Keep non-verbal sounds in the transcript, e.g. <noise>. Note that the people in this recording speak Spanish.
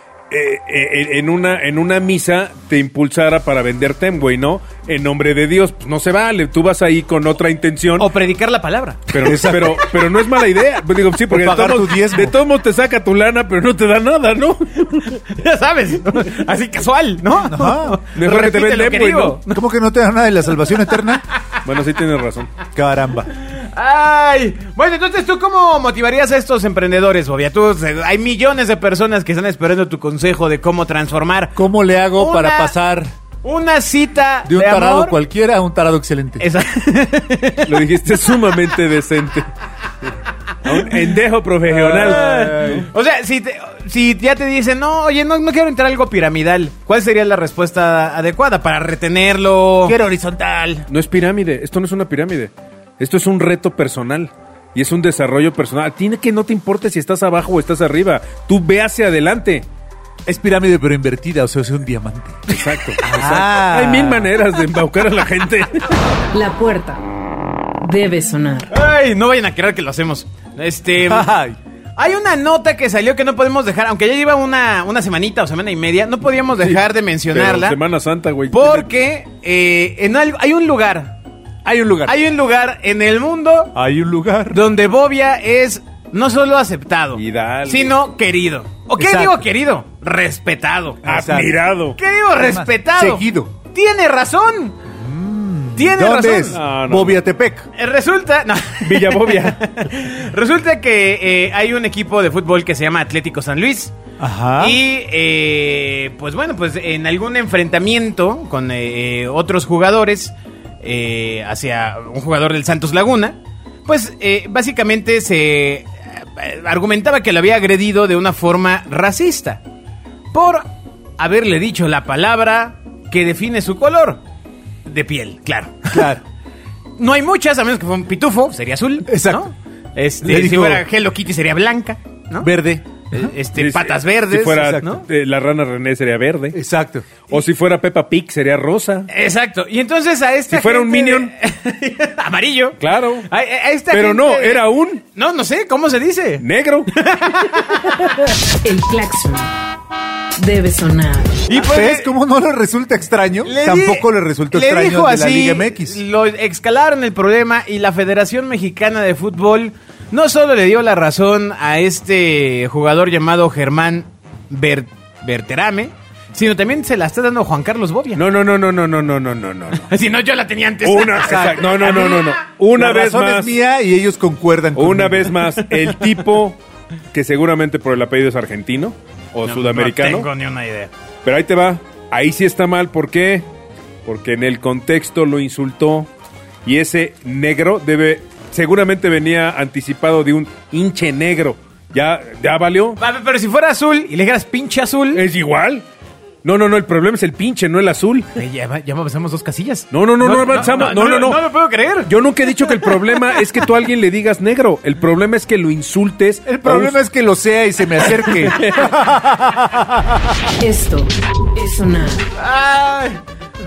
eh, eh, en, una, en una misa te impulsara para venderte, güey, ¿no? En nombre de Dios, pues no se vale. Tú vas ahí con otra intención. O predicar la palabra. Pero, pero, pero no es mala idea. Pues Digo, sí, porque de pagar todos, tu diezmo. de todos modos te saca tu lana, pero no te da nada, ¿no? <laughs> Ya sabes, así casual, ¿no? Ajá. Mejor que Repite te venden, lo que güey, digo. ¿Cómo que no te dan nada de la salvación eterna? <laughs> Bueno, sí tienes razón. Caramba. Ay, bueno, entonces tú cómo motivarías a estos emprendedores, Bobia? Tú, se- hay millones de personas que están esperando tu consejo de cómo transformar ¿Cómo le hago Una- para pasar una cita de un tarado amor- cualquiera a un tarado excelente? <laughs> Esa- Lo dijiste sumamente decente. A un endejo profesional. <laughs> O sea, si, te- si ya te dicen, no, oye, no, no quiero entrar a algo piramidal, ¿cuál sería la respuesta adecuada para retenerlo? Quiero horizontal. No es pirámide, esto no es una pirámide. Esto es un reto personal. Y es un desarrollo personal. Tiene que no te importe si estás abajo o estás arriba. Tú ve hacia adelante. Es pirámide pero invertida, o sea, es un diamante. Exacto. Ah. Hay mil maneras de embaucar a la gente. La puerta debe sonar. Ay, no vayan a creer que lo hacemos. <laughs> Este. Ay. Hay una nota que salió que no podemos dejar, aunque ya lleva una, una semanita o semana y media, no podíamos dejar de Pero mencionarla. Semana Santa, güey. Porque eh, en algo- hay un lugar, Hay un lugar. hay un lugar en el mundo Hay un lugar. donde Bobia es no solo aceptado, Y dale. sino querido. ¿O qué Exacto. digo querido? Respetado. Ah, Exacto. Admirado. ¿Qué digo? Respetado. Seguido. tiene razón. Tiene ¿Dónde razón. es? No, no. Bobiatepec. Eh, Resulta. no. <laughs> Villabobia. <laughs> Resulta que eh, hay un equipo de fútbol que se llama Atlético San Luis. Ajá. Y eh, pues bueno, pues en algún enfrentamiento con eh, otros jugadores eh, hacia un jugador del Santos Laguna, pues eh, básicamente se eh, argumentaba que lo había agredido de una forma racista por haberle dicho la palabra que define su color de piel, claro. <laughs> Claro. No hay muchas, a menos que fuera un pitufo, sería azul. Exacto. ¿no? Este, Le si dijo- fuera Hello Kitty sería blanca, ¿no? Verde. Eh, Este, Sí, sí. patas verdes. Si fuera ¿no? eh, la rana René sería verde. Exacto. O si fuera Peppa Pig sería rosa. Exacto. Y entonces a este. Si fuera un Minion. <laughs> Amarillo. Claro. A, a esta Pero no, gente- era un No, no sé, ¿cómo se dice? <laughs> negro. El claxon debe sonar. Y pues, ¿Ves le- cómo no le resulta extraño? le di- Tampoco le resultó le extraño dijo de la así, Liga MX. Lo escalaron el problema y la Federación Mexicana de Fútbol no solo le dio la razón a este jugador llamado Germán Ber- Berterame, sino también se la está dando Juan Carlos Bobia. No, no, no, no, no, no, no, no, no, no. <laughs> Si no, yo la tenía antes. <laughs> Una, exacto. No, no, no, no, no. Una La vez razón más. es mía y ellos concuerdan con Una vez más, el tipo que seguramente por el apellido es argentino o No, sudamericano. No tengo ni una idea. Pero ahí te va. Ahí sí está mal. ¿Por qué? Porque en el contexto lo insultó. Y ese negro debe. Seguramente venía anticipado de un hinche negro. Ya, ya valió. A ver, Pero si fuera azul y le dijeras pinche azul. Es igual. No, no, no. El problema es el pinche, no el azul. Eh, Ya, va- ya avanzamos dos casillas. No, no, no, no avanzamos. No, no, no. No lo puedo creer. Yo nunca he dicho que el problema es que tú a alguien le digas negro. El problema es que lo insultes. El problema es que lo sea y se <laughs> me acerque. Esto es sonar. Ay,